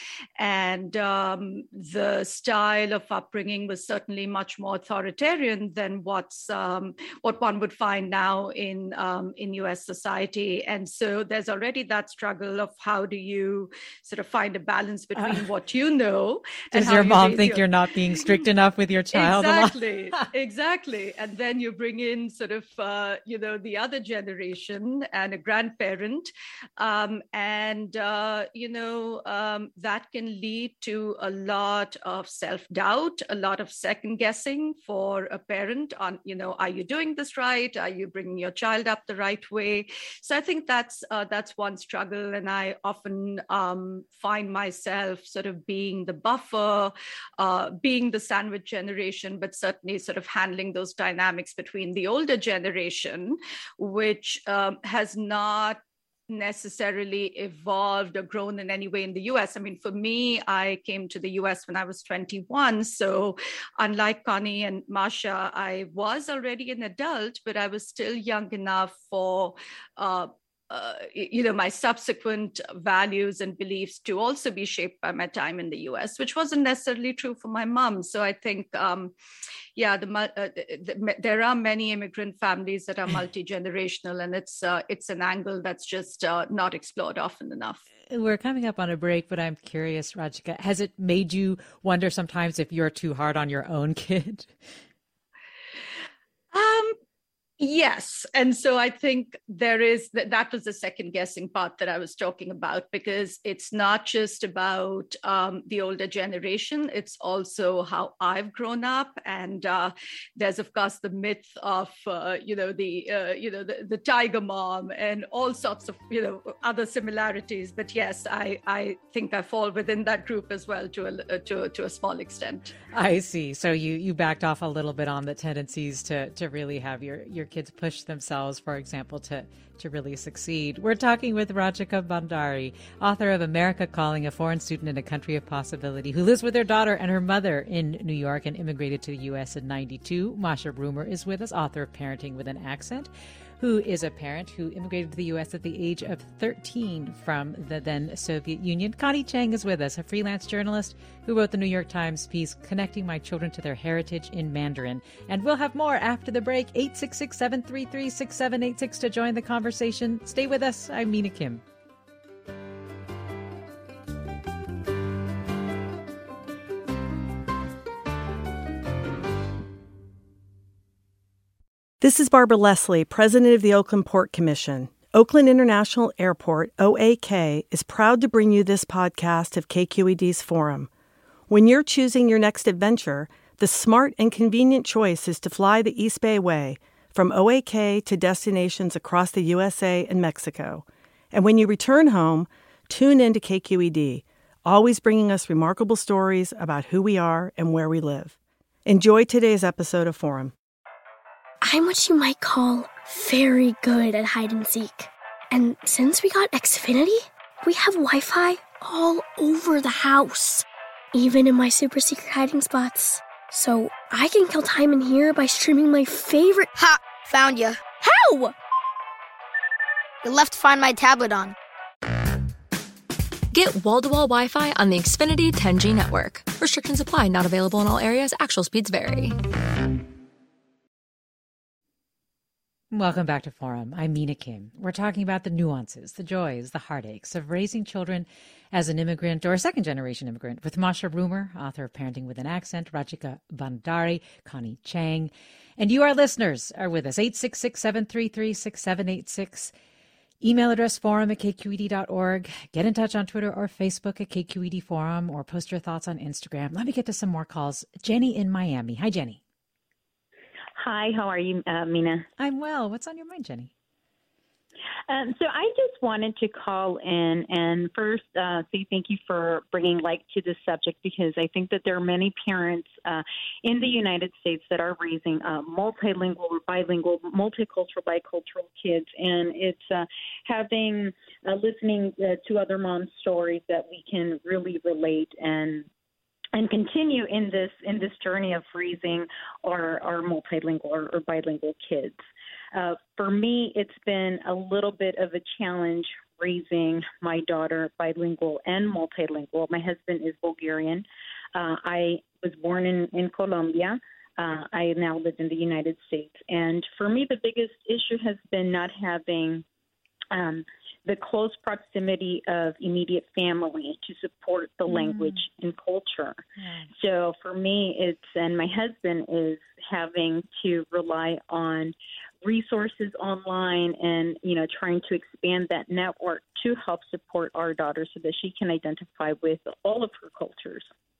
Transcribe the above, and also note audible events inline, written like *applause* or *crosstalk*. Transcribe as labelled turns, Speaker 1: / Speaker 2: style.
Speaker 1: And um, the style of upbringing was certainly much more authoritarian than what's um, what one would find now in um, in US society. And so there's already that struggle of how do you sort of find a balance between uh, what you know. *laughs*
Speaker 2: Does your mom you think your... you're not being strict enough with your child?
Speaker 1: Exactly, *laughs* exactly. And then you bring in sort of uh, you know the other generation and a grandparent and um, and uh, you know um, that can lead to a lot of self-doubt a lot of second guessing for a parent on you know are you doing this right? Are you bringing your child up the right way? So i think that's uh, that's one struggle. And i often um, find myself sort of being the buffer uh, being the sandwich generation but certainly sort of handling those dynamics between the older generation which um, has not necessarily evolved or grown in any way in the US. I mean, for me, I came to the US when I was 21. So, unlike Connie and Masha, I was already an adult, but I was still young enough for uh, uh, you know my subsequent values and beliefs to also be shaped by my time in the us which wasn't necessarily true for my mom so i think um, yeah the, uh, the, there are many immigrant families that are *laughs* multi-generational and it's uh, it's an angle that's just uh, not explored often enough
Speaker 2: we're coming up on a break, but I'm curious, Rajika, has it made you wonder sometimes if you're too hard on your own kid? *laughs*
Speaker 1: Yes. And so I think there is that, that was the second guessing part that I was talking about because it's not just about um, the older generation, it's also how I've grown up. And uh, there's, of course, the myth of, uh, you know, the, uh, you know, the, the tiger mom and all sorts of, you know, other similarities. But yes, I, I think I fall within that group as well to a, to, to a small extent.
Speaker 2: I see. So you, you backed off a little bit on the tendencies to, to really have your, your kids push themselves, for example, to, to really succeed. We're talking with Rajika Bhandari, author of America Calling, a foreign student in a country of possibility, who lives with her daughter and her mother in New York and immigrated to the U.S. in 92. Masha Rumer is with us, author of Parenting with an Accent who is a parent who immigrated to the U.S. at the age of 13 from the then Soviet Union. Connie Chang is with us, a freelance journalist who wrote the New York Times piece, Connecting My Children to Their Heritage in Mandarin. And we'll have more after the break. 866 733 6786 to join the conversation. Stay with us. I'm Mina Kim.
Speaker 3: This is Barbara Leslie, President of the Oakland Port Commission. Oakland International Airport, OAK, is proud to bring you this podcast of KQED's Forum. When you're choosing your next adventure, the smart and convenient choice is to fly the East Bay Way from OAK to destinations across the USA and Mexico. And when you return home, tune in to KQED, always bringing us remarkable stories about who we are and where we live. Enjoy today's episode of Forum.
Speaker 4: I'm what you might call very good at hide and seek. And since we got Xfinity, we have Wi Fi all over the house, even in my super secret hiding spots. So I can kill time in here by streaming my favorite.
Speaker 5: Ha! Found you.
Speaker 4: How?
Speaker 5: You left Find My tablet on.
Speaker 6: Get wall to wall Wi Fi on the Xfinity 10G network. Restrictions apply, not available in all areas. Actual speeds vary.
Speaker 2: Welcome back to Forum. I'm Mina Kim. We're talking about the nuances, the joys, the heartaches of raising children as an immigrant or a second generation immigrant with Masha Rumer, author of Parenting with an Accent, Rajika Bhandari, Connie Chang. And you, our listeners, are with us. 866 733 6786. Email address forum at kqed.org. Get in touch on Twitter or Facebook at KQED Forum or post your thoughts on Instagram. Let me get to some more calls. Jenny in Miami. Hi, Jenny.
Speaker 7: Hi, how are you, uh, Mina?
Speaker 2: I'm well. What's on your mind, Jenny?
Speaker 7: Um, so I just wanted to call in and first uh, say thank you for bringing light to this subject because I think that there are many parents uh, in the United States that are raising uh, multilingual or bilingual, multicultural, bicultural kids, and it's uh, having uh, listening uh, to other moms' stories that we can really relate and and continue in this in this journey of raising our our multilingual or, or bilingual kids. Uh, for me, it's been a little bit of a challenge raising my daughter bilingual and multilingual. My husband is Bulgarian. Uh, I was born in in Colombia. Uh, I now live in the United States, and for me, the biggest issue has been not having um, the close proximity of immediate family to support the mm. language and culture. So for me, it's, and my husband is having to rely on resources online and, you know, trying to expand that network to help support our daughter so that she can identify with all of her cultures.